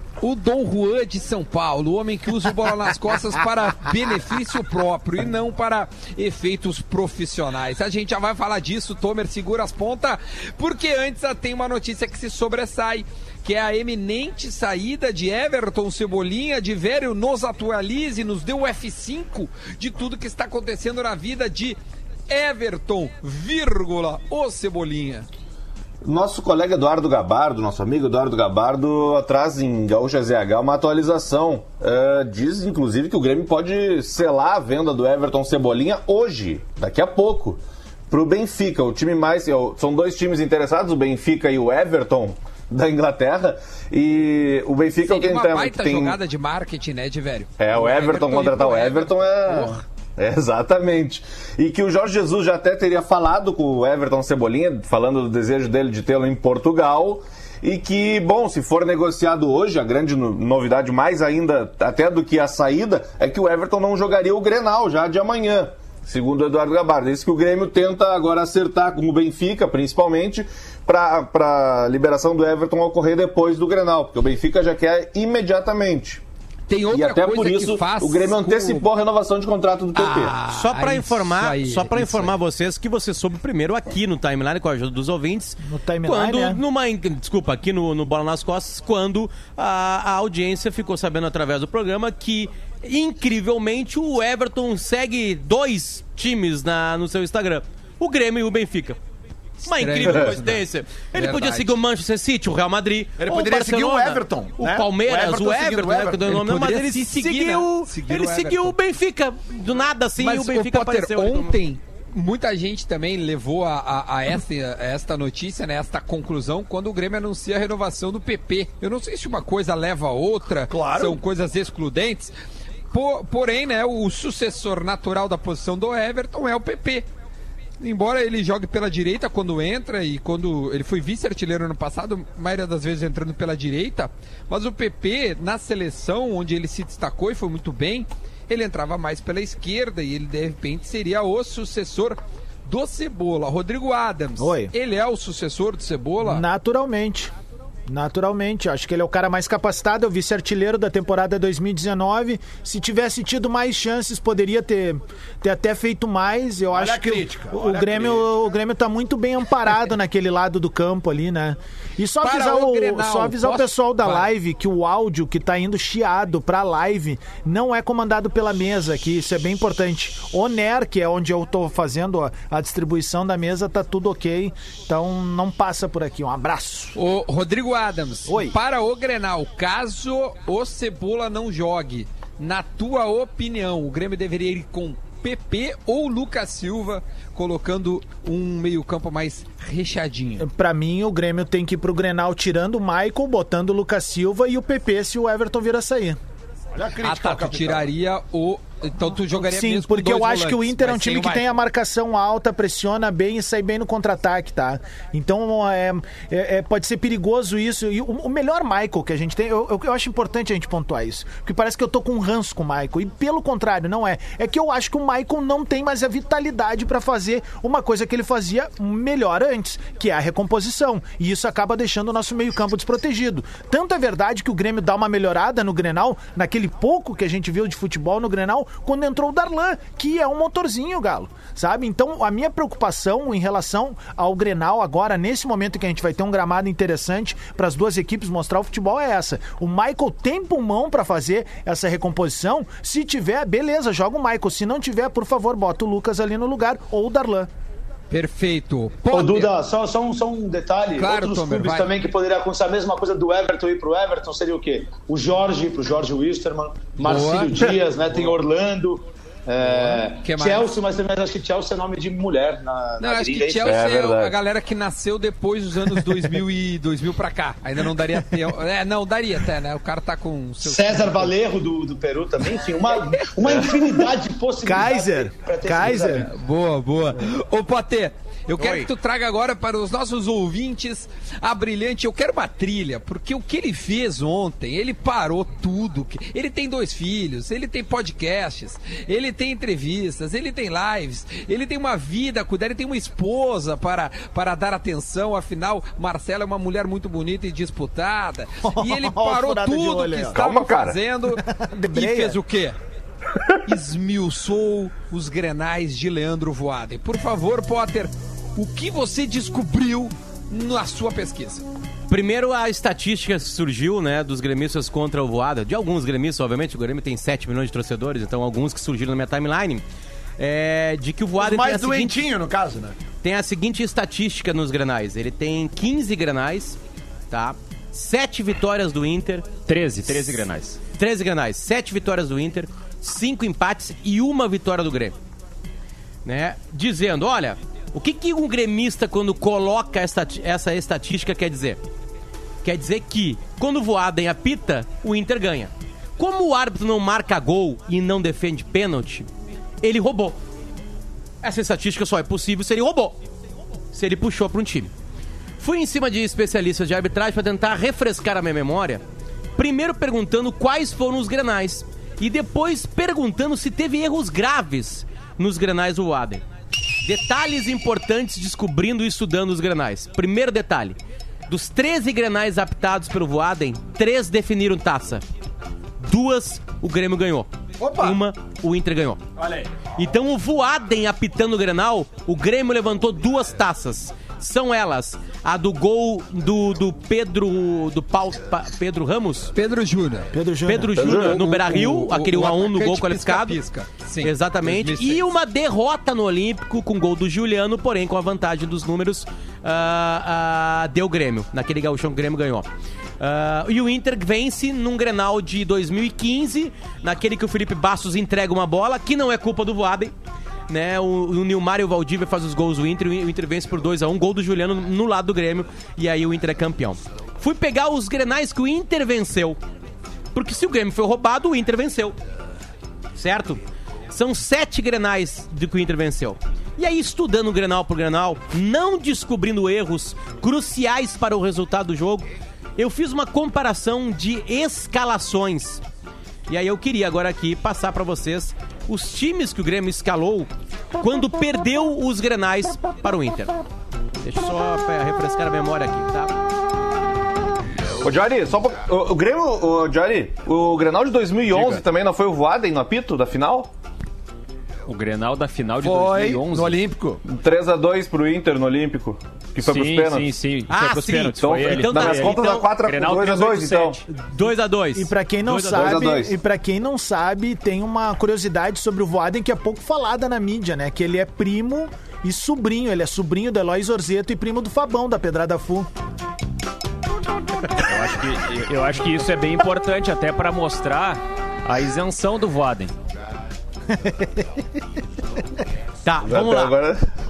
O Dom Juan de São Paulo, o homem que usa o bola nas costas para benefício próprio e não para efeitos profissionais. A gente já vai falar disso, Tomer, segura as pontas, porque antes ah, tem uma notícia que se sobressai, que é a eminente saída de Everton Cebolinha de Vério. Nos atualize, nos dê o F5 de tudo que está acontecendo na vida de Everton, vírgula, o Cebolinha. Nosso colega Eduardo Gabardo, nosso amigo Eduardo Gabardo, traz em Gaúcha ZH uma atualização. Ah, diz, inclusive, que o Grêmio pode selar a venda do Everton Cebolinha hoje, daqui a pouco, pro Benfica. O time mais. é o- São dois times interessados, o Benfica e o Everton da Inglaterra. E o Benfica é o que Seria uma tem- baita tem- jogada de marketing, né, de Vério? É, o Everton, ir contratar pro o Everton é... é. Exatamente. E que o Jorge Jesus já até teria falado com o Everton Cebolinha, falando do desejo dele de tê-lo em Portugal. E que, bom, se for negociado hoje, a grande no- novidade, mais ainda até do que a saída, é que o Everton não jogaria o Grenal já de amanhã. Segundo o Eduardo Gabardo, É isso que o Grêmio tenta agora acertar com o Benfica, principalmente, para a liberação do Everton ocorrer depois do Grenal, porque o Benfica já quer imediatamente. Tem E outra até coisa por que isso faz o Grêmio com- antecipou a renovação de contrato do PP. Ah, Só pra isso informar, aí, só para isso informar aí. vocês que você soube primeiro aqui no timeline com a ajuda dos ouvintes. No timeline, quando é. né? numa en- desculpa aqui no, no bola nas costas quando a, a audiência ficou sabendo através do programa que incrivelmente o Everton segue dois times na, no seu Instagram, o Grêmio e o Benfica. Uma Estranho incrível isso, coincidência. Ele Verdade. podia seguir o Manchester City, o Real Madrid. Ele ou poderia Barcelona, seguir o Everton, O né? Palmeiras, O Everton o seguindo Everton, o né, que eu dei o Everton. nome, Ele mas poderia ele se seguir, seguiu. né? Seguir Ele o seguiu o Everton. Benfica. Do nada, assim, Mas o Benfica ô, Potter, apareceu. ali no- ontem muita gente também levou a, a- a esta, a esta notícia, né, esta conclusão, quando o Grêmio anuncia a renovação do PP. Eu não sei se uma coisa leva a outra, Claro. são coisas excludentes. Po- porém, né, o sucessor natural da posição do Everton é o PP. Embora ele jogue pela direita quando entra e quando ele foi vice-artilheiro ano passado, a maioria das vezes entrando pela direita, mas o PP na seleção onde ele se destacou e foi muito bem, ele entrava mais pela esquerda e ele de repente seria o sucessor do Cebola, Rodrigo Adams. Oi. Ele é o sucessor do Cebola? Naturalmente. Naturalmente, acho que ele é o cara mais capacitado, é o vice-artilheiro da temporada 2019. Se tivesse tido mais chances, poderia ter, ter até feito mais. Eu acho a que o- crítica, o, olha a Grêmio, o Grêmio tá muito bem amparado naquele lado do campo ali, né? E só Para avisar o o, Grenal, só avisar o posso- pessoal da Vai. live que o áudio que tá indo chiado pra live não é comandado pela mesa aqui, isso é bem importante. O NER, que é onde eu tô fazendo a, a distribuição da mesa, tá tudo ok. Então não passa por aqui. Um abraço. O Rodrigo Adams, Oi. para o Grenal, caso o Cebola não jogue, na tua opinião, o Grêmio deveria ir com PP ou Lucas Silva, colocando um meio-campo mais rechadinho? Pra mim, o Grêmio tem que ir pro Grenal tirando o Michael, botando o Lucas Silva e o PP se o Everton vir a sair. Olha a crítica. Ah, tá, ao tu capitão. tiraria o. Então tu jogaria Sim, mesmo com porque eu dois acho que o volantes, Inter é mas um sem time o que tem a Michael. marcação alta, pressiona bem e sai bem no contra-ataque, tá? Então é, é- é- pode ser perigoso isso. E o, o melhor Michael que a gente tem, eu, eu- eu acho importante a gente pontuar isso. Porque parece que eu tô com um ranço com o Michael. E pelo contrário, não é. É que eu acho que o Michael não tem mais a vitalidade pra fazer uma coisa que ele fazia melhor antes, que é a recomposição. E isso acaba deixando o nosso meio-campo desprotegido. Tanto é verdade que o Grêmio dá uma melhorada no Grenal, naquele pouco que a gente viu de futebol no Grenal, quando entrou o Darlan, que é um motorzinho, Galo. Sabe? Então, a minha preocupação em relação ao Grenal agora, nesse momento que a gente vai ter um gramado interessante para as duas equipes mostrar o futebol, é essa. O Michael tem pulmão para fazer essa recomposição. Se tiver, beleza, joga o Michael. Se não tiver, por favor, bota o Lucas ali no lugar ou o Darlan. Perfeito. Ô, Potter, Duda, só, só um, só um detalhe. Claro, Outros Tomer, clubes vai. também que poderia acontecer a mesma coisa do Everton ir pro Everton seria o quê? O Jorge ir pro Jorge Wisterman, Marcílio Dias, né? Tem Orlando. é, Que mais? Chelsea, mas também acho que Chelsea é nome de mulher na, Não, na eu acho gringa, que hein? Chelsea É é, verdade. a galera que nasceu depois dos anos 2000 e 2000 pra cá. Ainda não daria tempo. É, não, daria até, né? O cara tá com seus César Valerro do, do Peru também, enfim, uma, uma infinidade de possibilidades. é, Kaiser, pra ter esse Kaiser. cruzamento. Boa, boa. Ô, Potter, eu quero que tu traga agora para os nossos ouvintes a brilhante. Eu quero uma trilha, porque o que ele fez ontem, ele parou tudo. Ele tem dois filhos, ele tem podcasts, ele tem entrevistas, ele tem lives, ele tem uma vida a cuidar, ele tem uma esposa para, para dar atenção. Afinal, Marcela é uma mulher muito bonita e disputada. E ele Ó, parou furada de tudo olho que aí, ó. estava Calma, cara. fazendo e breia. fez o quê? esmiuçou os grenais de Leandro Voaden. Por favor, Potter, o que você descobriu na sua pesquisa? Primeiro, a estatística que surgiu, né, dos gremistas contra o Voada. De alguns gremistas, obviamente. O Grêmio tem 7 milhões de torcedores, então alguns que surgiram na minha timeline. É, de que o Voada tem a Mais seguinte doentinho, no caso, né? tem a seguinte estatística nos granais. Ele tem 15 granais, tá? 7 vitórias do Inter, 13, 13 granais. 13 granais, 7 vitórias do Inter, 5 empates e uma vitória do Grêmio. Né? Dizendo, olha, o que, que um gremista quando coloca essa, essa estatística quer dizer? Quer dizer que quando o Voaden apita, o Inter ganha. Como o árbitro não marca gol e não defende pênalti, ele roubou. Essa estatística só é possível se ele roubou. Se ele puxou para um time. Fui em cima de especialistas de arbitragem para tentar refrescar a minha memória. Primeiro perguntando quais foram os grenais. E depois perguntando se teve erros graves nos grenais do Waden. Detalhes importantes descobrindo e estudando os grenais. Primeiro detalhe: dos 13 grenais aptados pelo Voaden, três definiram taça. Duas o Grêmio ganhou. Opa! Uma o Inter ganhou. Então o Voaden apitando o Grenal, o Grêmio levantou duas taças. São elas a do gol do, do Pedro do Pau- Pa- Pedro Ramos, Pedro Júnior. Pedro Júnior. Pedro Júnior no O- Beira o- Rio, o- aquele o 1x1 no gol atacante qualificado. pisca-pisca. Sim, Exatamente. 2006. E uma derrota no Olímpico com gol do Juliano, porém com a vantagem dos números, ah, ah, deu Grêmio, naquele gauchão que o Grêmio ganhou. Ah, e o Inter vence num Grenal de 2015, naquele que o Felipe Bastos entrega uma bola, que não é culpa do Voaden. Né, o, o Nilmar e o Valdívia fazem os gols do Inter, e o Inter vence por 2 a 1 gol do Juliano no lado do Grêmio, e aí o Inter é campeão. Fui pegar os grenais que o Inter venceu. Porque se o Grêmio foi roubado, o Inter venceu. Certo? São sete grenais do que o Inter venceu. E aí, estudando o grenal por grenal, não descobrindo erros cruciais para o resultado do jogo, eu fiz uma comparação de escalações. E aí, eu queria agora aqui passar para vocês os times que o Grêmio escalou quando perdeu os grenais para o Inter. Deixa eu só eh, refrescar a memória aqui, tá? Ô, Jory, só um pouco- o, o Grêmio, o Jory, o Grenal de 2011 também não foi o Voaden no apito da final? O Grenal da final de Foi no 2011. Olímpico. 3x2 pro Inter no Olímpico, que foi pros Sim, pênaltis. sim, sim. Ah, Foi pros sim. pênaltis, Então, foi ele. então, tá, nas é. contas da Então, 4 Grenal 2x2, então. 2x2. E pra quem não Dois a dois. sabe, Dois a dois. e para quem não sabe, tem uma curiosidade sobre o Voaden que é pouco falada na mídia, né? Que ele é primo e sobrinho, ele é sobrinho do Eloy Zorzeto e primo do Fabão da Pedrada Fu. Eu acho, então. que, eu acho que isso é bem importante até pra mostrar a isenção do Voaden. Tá, vamos Até lá. Agora...